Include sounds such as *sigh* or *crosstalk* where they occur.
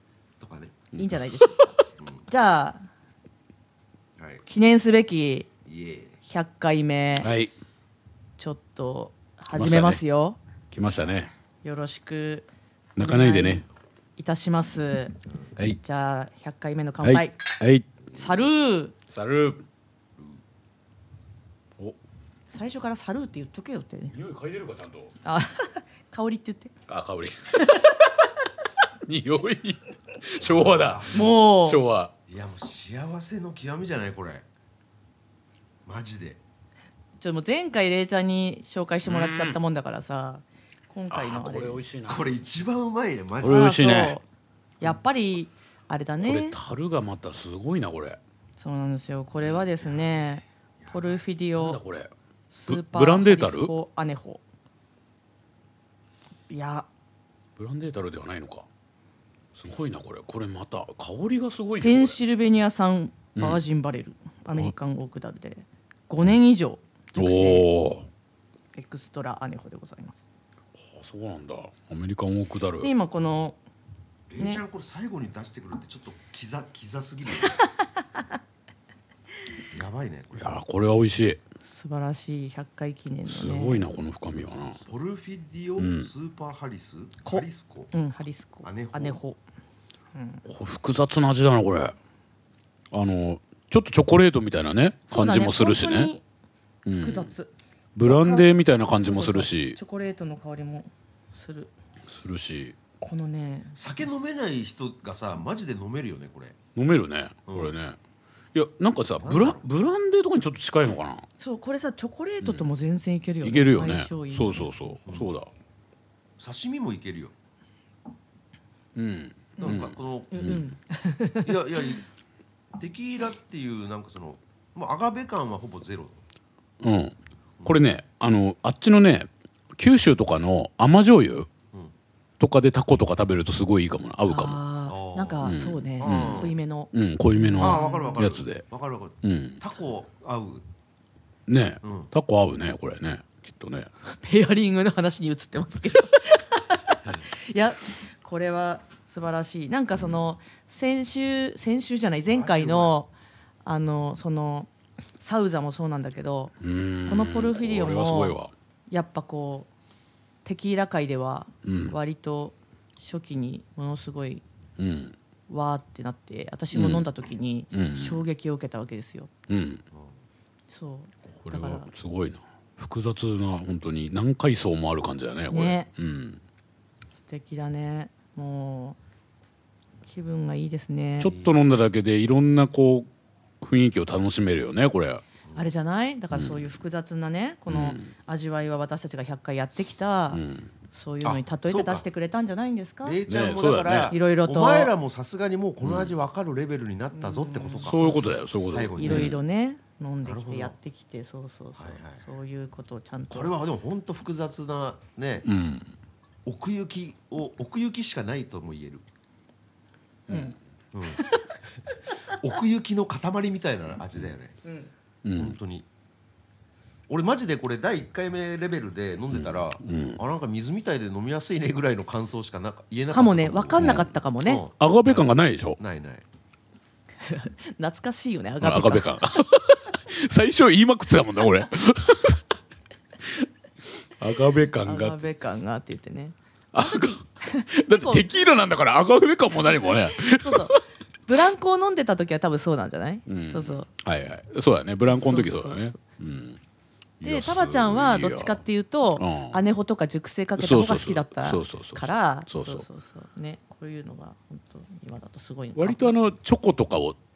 とかね。いいんじゃないでしょうかじゃあはい。記念すべきイエーイ。 100回目、はいちょっと始めますよ、来ましたねよろしく泣かないでねいたしますはいじゃあ100回目の乾は杯、いはいサルーサルーお最初からサルーって言っとけよってね匂い嗅いでるかちゃんとあ香りって言ってあ香り *laughs* 匂い昭和だもう昭和いやもう幸せの極みじゃないこれ。マジで。ちょもう前回れいちゃんに紹介してもらっちゃったもんだからさ今回のあれ味しいなここれ一番うまいねマジこで。れ美味しいねそうやっぱりあれだれね樽がまたすごいなこれそうなんですよこれはですねポルフィディなんだオこれスーパーブブランデータルハリスコアネホいやブランデータルではないのかすごいなこれこれまた香りがすごいねペンシルベニア産バージンバレル、アメリカンオークダルで5年以上お熟成おーエクストラアネホでございますあそうなんだアメリカンオークダルで今このレイちゃんこれ最後に出してくるってちょっとキザキザすぎる *laughs* よ。やばいねこいれ。やーこれは美味しい素晴らしい100回記念のねすごいなこの深みはなポルフィディオスーパーハリス、こハリスコ。うん、ハリスコアネホアネホこれ複雑な味だなこれあのちょっとチョコレートみたいなねそう感だじもするしね本当に複雑ブランデーみたいな感じもするしチョコレートの香りもするするしこのね酒飲めない人がさマジで飲めるよねこれ。飲めるねこれねいやなんかさブラブランデーとかにちょっと近いのかそうこれさチョコレートとも全然いけるよね、ないけるよね相性いいそうそうそうそうだ刺身もいけるよ。うんなんかこの、うんうんいやいやテキーラっていうなんかそのもうアガベ感はほぼゼロ。うんこれねあのあっちのね九州とかの甘醤油うんとかでタコとか食べるとすごいいいかもな合うかもああーーなんか、そうねうん濃いめの *laughs* うん濃いめのああわかるわかる。やつでわかるわかる。うんタコ合う。ねうんタコ合うねこれねきっとねペアリングの話に移ってますけど *laughs* いやこれは素晴らしいなんかその先週先週じゃない前回のあのそのサウザもそうなんだけどうんこのポルフィリオもこれはすごいわやっぱこうテキーラ界ではうん割と初期にものすごいうんわーってなって私も飲んだ時にうん衝撃を受けたわけですよ。うんそうこれだからはすごいな複雑な本当に何階層もある感じだねこれねうん、素敵だねもう気分がいいですねちょっと飲んだだけでいろんなこう雰囲気を楽しめるよねこれあれじゃないだからそういう複雑なねこの味わいは私たちが100回やってきた、んそういうのに例えあそてうか出してくれたんじゃないんですかレイちゃんもねだから、そうだねいろいろとお前らもさすがにもうこの味わかるレベルになったぞってことか。そういうことだよそういうことだ最よ後にいろいろね飲んでなるきほてどやってきてそうそうそう、はいはいそういうことをちゃんとこれはでも本当複雑なね、うん奥行きを奥行きしかないとも言える。うん。 *laughs* 奥行きの塊みたいな味だよね。うん本当に。俺マジでこれ第1回目レベルで飲んでたら、あなんか水みたいで飲みやすいねぐらいの感想しかなんか言えなかったかもね分かんなかったかももね、アガベ感がないでしょないない懐かしいよねアアガガベベか感 *laughs* 最初言いまくってたもんね *laughs* 俺アガベ感アガがベ感がって言ってねアガだってテキーラなんだからアガベ感も何もねそうそうブランコを飲んでた時は多分そうなんじゃない、そうそうはいはいそうだねブランコの時そうだねうんいでやタバちゃんはどっちかっていうとうん姉穂とか熟成かけた方が好きだったそうそうそうそうそうそうそうからそうそうそうねこういうのが本当今だとすごいのか割とあのチョコとかを